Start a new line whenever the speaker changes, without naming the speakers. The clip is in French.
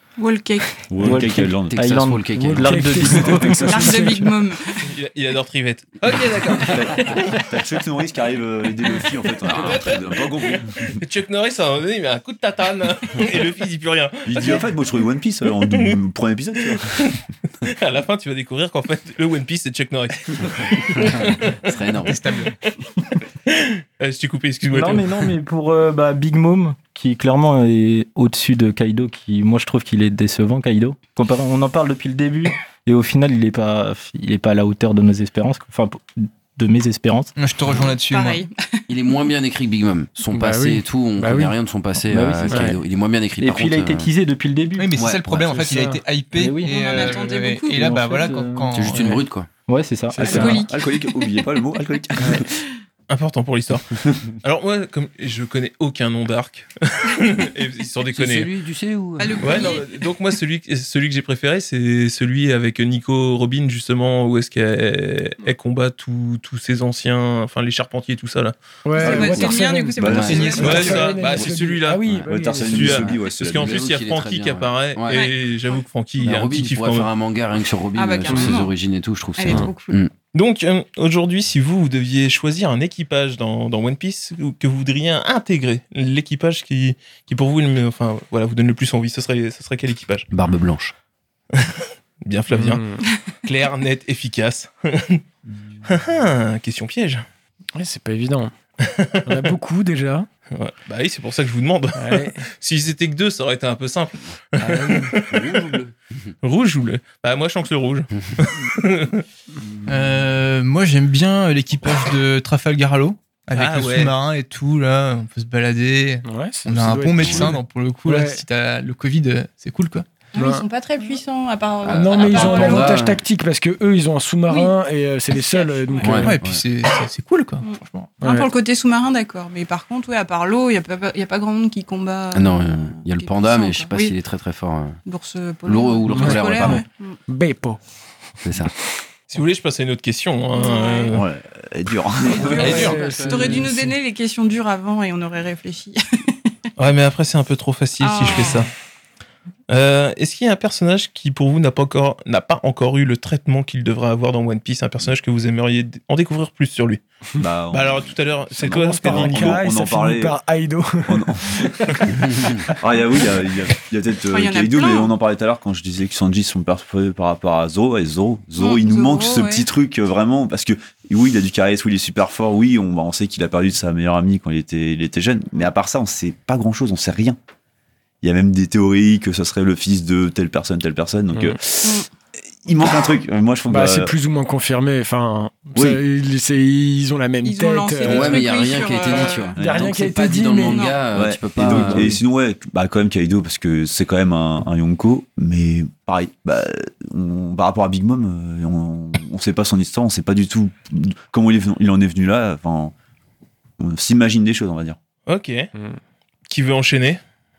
Wall Cake,
Ouais,
Ouais,
Cake
Cake.
Island.
Texas
Island.
Roll Cake
Wall
Island.
L'arc de Big Mom.
l'arc de Big Mom.
Il, il adore Trivette. Ok d'accord.
T'as Chuck Norris qui arrive euh, aider Luffy en fait. On a un truc, on a pas compris.
Chuck Norris à un moment donné, il met un coup de tatane et le fils dit plus rien.
Il dit en fait, moi je trouvais One Piece euh, en dou- premier épisode. Tu vois.
À la fin, tu vas découvrir qu'en fait, le One Piece c'est Chuck Norris.
Ce serait énorme
Euh, je t'ai coupé, excuse-moi.
Non
Théo.
mais non mais pour euh, bah, Big Mom qui clairement est au-dessus de Kaido qui moi je trouve qu'il est décevant Kaido. Comparé- on en parle depuis le début et au final il est pas il est pas à la hauteur de nos espérances quoi. enfin de mes espérances.
Je te rejoins là-dessus. moi.
Pareil.
il est moins bien écrit que Big Mom son
Bah
passé
oui.
et tout on
Bah
connaît
oui.
rien de son passé
Bah oui,
euh,
c'est
Kaido. il est moins bien écrit
Et
par
puis il a
contre,
été
euh,
teasé depuis le début.
Oui, mais c'est
Ouais,
ça le problème,
ouais,
en fait,
c'est
il a
ça.
été hypé.
Mais oui.
et,
On en
euh,
attendait
et-
beaucoup.
Et là,
Mais
bah
en
voilà,
fait,
quand.
euh,
quand-
c'est juste une brute quoi
Ouais c'est ça.
C'est ça.
Alcoolique.
Alcoolique, oubliez pas le mot alcoolique.
Important pour l'histoire. Alors moi, comme je connais aucun nom d'arc, et sans déconner.
tu sais où
Pas Ah, le
Ouais,
premier.
non, mais- donc moi celui celui que j'ai préféré c'est celui avec Nico Robin justement où est-ce qu'elle elle combat tous tous ses anciens enfin les charpentiers tout ça là.
C'est
Ouais,
le- c'est le mien, du coup, c'est
Bah,
pas
non, c'est
le
Nice, ouais, ça. Bah, c'est celui-là.
Ah oui,
Ouais,
bah oui,
Water
oui,
Sun
oui.
Lulu
Celui-là.
Sub, ouais, c'est
Parce
la
Parce qu'en
Mais
plus
j'avoue
il y a
qu'il est très
Frankie
bien,
qui
ouais.
apparaît
Ouais.
et j'avoue que Frankie il y
Bah,
a un
Robin,
petit
il
kiff hein.
pourrait
quand
faire
même.
un manga rien que sur Robin
Ah bah,
euh, sur ses
carrément.
origines et tout, je trouve ça.
Elle est trop cool.
Mm.
Donc euh, aujourd'hui si vous, vous deviez choisir un équipage dans, dans One Piece ou que vous voudriez intégrer, l'équipage qui qui pour vous est le me- enfin voilà vous donne le plus envie, ce serait ce serait quel équipage
Barbe blanche.
Bien Flavien,
Mm.
clair, net, efficace.
Hmm.
Ah, ah, Question piège.
Ouais, c'est pas évident. On a beaucoup déjà.
Ouais. Bah oui, c'est pour ça que je vous demande.
Ouais. Ah,
S'ils étaient que deux, ça aurait été un peu simple. Rouge ou bleu Bah moi je sens que le rouge.
Euh, moi, j'aime bien l'équipage de Trafalgar Law, avec
Ah
le
ouais.
sous-marin et tout. Là, on peut se balader.
Ouais, ça-
On a
ça
un
doit
bon
être
médecin,
cool.
donc, pour le coup. Là,
Ouais.
si t'as le Covid, euh, c'est cool, quoi.
Ah oui, ils sont pas très puissants, à part. euh,
Ah,
Bah. non,
à
mais ils
part-
ont
Ah,
un
bah,
avantage
euh,
ouais.
tactique parce que eux, ils ont un sous-marin et euh, c'est les seuls. euh, Donc,
Ouais.
euh,
et puis c'est- c'est c'est cool, quoi,
Mm.
franchement.
Hein, pour
ouais.
le côté sous-marin, d'accord. Mais par contre, ouais, à part l'eau, il n'y a, pas- y a pas grand monde qui combat.
Ah non,
euh,
euh, il y a le
qui est
panda,
puissant,
mais je sais
quoi.
pas
Oui,
s'il est très très fort. euh,
L'ours Mm.
L'ours- ou l'ours polaire, ouais, pardon.
ouais.
Ben,
Beppo.
C'est ça.
Si vous voulez, je passe à une autre question. hein.
Ouais.
Ouais, elle est dure.
Ouais, dur.
ouais,
Mm.
c'est-
T'aurais dû nous
c'est-
donner les questions dures avant et on aurait réfléchi.
Ouais, mais après c'est un peu trop facile si
Ah.
je fais ça. Euh, Est-ce qu'il y a un personnage qui, pour vous, n'a pas, encore- n'a pas encore eu le traitement qu'il devrait avoir dans One Piece Un personnage que vous aimeriez d- en découvrir plus sur lui
Bah, on-
Bah Alors, tout à l'heure, c'est
Ça
toi,
commence par
Pedro,
un
qui-
cas. on- on en parlait.
par Aido.
Oh non. ah, il y a, oui, il y a, il y a- il y a peut-être euh,
Oh, il y en a
Kaido,
plein.
mais on en parlait tout à l'heure quand je disais que Sanji sont perturbés par rapport à Zoro. Et Zoro, Zoro
Mm,
il nous
Zoro,
manque ce
ouais.
petit truc euh, vraiment parce que oui, il a du charisme, oui, il est super fort. Oui, on, bah, on sait qu'il a perdu de sa meilleure amie quand il était, il était jeune, mais à part ça, on sait pas grand chose, on sait rien. Il y a même des théories que ce serait le fils de telle personne, telle personne. Donc,
Mm.
euh, il manque un truc. Euh, Moi, je trouve
Bah,
que,
c'est
euh,
plus ou moins confirmé. Enfin,
Oui.
ça, il- c'est- ils ont la même
Ils ont
tête.
lancé
euh,
le
Ouais, mais il y a
truc, oui,
rien qui a
sur,
été
euh,
dit, tu vois.
Il y a rien
Tant que
qui a
c'est pas
été
dit,
dit,
dans le
mais
manga, euh,
ouais.
tu peux
et,
pas.
donc- et sinon, ouais, bah, quand même Kaido, parce que c'est quand même un, un Yonko, mais pareil, bah, on- par rapport à Big Mom, euh, on, on sait pas son histoire, on sait pas du tout comment il, est venu- il en est venu là, enfin, on s'imagine des choses, on va dire.
Ok. Qui veut enchaîner